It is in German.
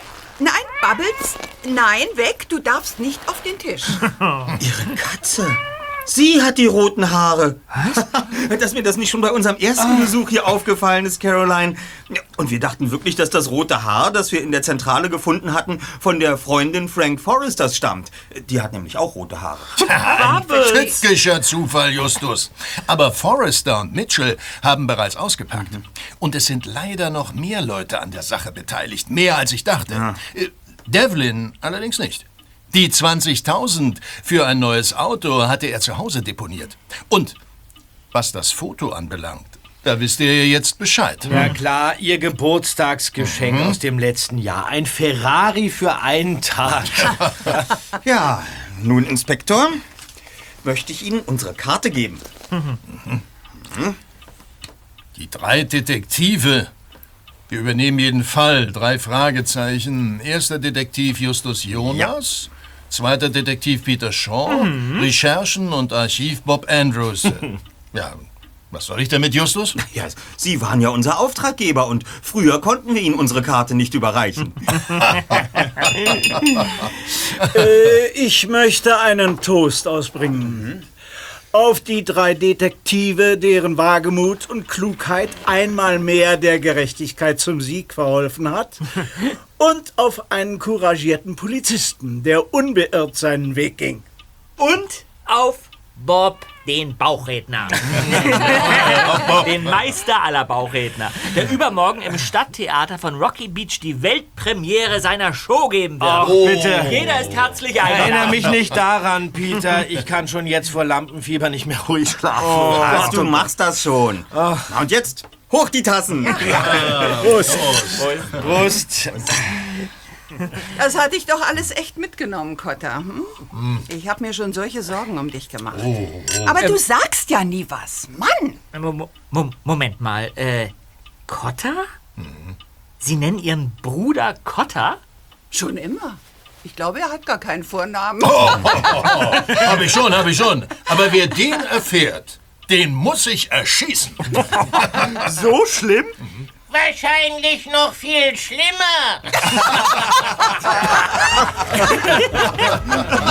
nein, Bubbles, nein, weg, du darfst nicht auf den Tisch. Ihre Katze. Sie hat die roten Haare. Was? dass mir das nicht schon bei unserem ersten Besuch hier aufgefallen ist, Caroline. Ja, Und wir dachten wirklich, dass das rote Haar, das wir in der Zentrale gefunden hatten, von der Freundin Frank Forresters stammt. Die hat nämlich auch rote Haare. Tückischer Zufall, Justus. Aber Forrester und Mitchell haben bereits ausgepackt. Und es sind leider noch mehr Leute an der Sache beteiligt. Mehr als ich dachte. Äh, Devlin allerdings nicht. Die 20.000 für ein neues Auto hatte er zu Hause deponiert. Und was das Foto anbelangt, da wisst ihr jetzt Bescheid. Ja klar, Ihr Geburtstagsgeschenk aus dem letzten Jahr. Ein Ferrari für einen Tag. Ja, nun, Inspektor, möchte ich Ihnen unsere Karte geben. Die drei Detektive. Wir übernehmen jeden Fall. Drei Fragezeichen. Erster Detektiv Justus Jonas. Zweiter Detektiv Peter Shaw. Recherchen und Archiv Bob Andrews. ja, was soll ich damit, Justus? Ja, Sie waren ja unser Auftraggeber und früher konnten wir Ihnen unsere Karte nicht überreichen. Äh, ich möchte einen Toast ausbringen. Auf die drei Detektive, deren Wagemut und Klugheit einmal mehr der Gerechtigkeit zum Sieg verholfen hat. Und auf einen couragierten Polizisten, der unbeirrt seinen Weg ging. Und auf Bob, den Bauchredner. den Meister aller Bauchredner, der übermorgen im Stadttheater von Rocky Beach die Weltpremiere seiner Show geben wird. Ach, bitte. Jeder ist herzlich Erinnere eingeladen. mich nicht daran, Peter. Ich kann schon jetzt vor Lampenfieber nicht mehr ruhig schlafen. Was, du machst das schon. Na und jetzt, hoch die Tassen. Prost. Prost. Das hatte ich doch alles echt mitgenommen, Cotta. Hm? Ich habe mir schon solche Sorgen um dich gemacht. Aber du sagst ja nie was. Mann! Mo- Moment mal, äh, Cotta? Sie nennen Ihren Bruder Cotta? Schon immer. Ich glaube, er hat gar keinen Vornamen. hab ich schon, hab ich schon. Aber wer den erfährt, den muss ich erschießen. So schlimm? Wahrscheinlich noch viel schlimmer.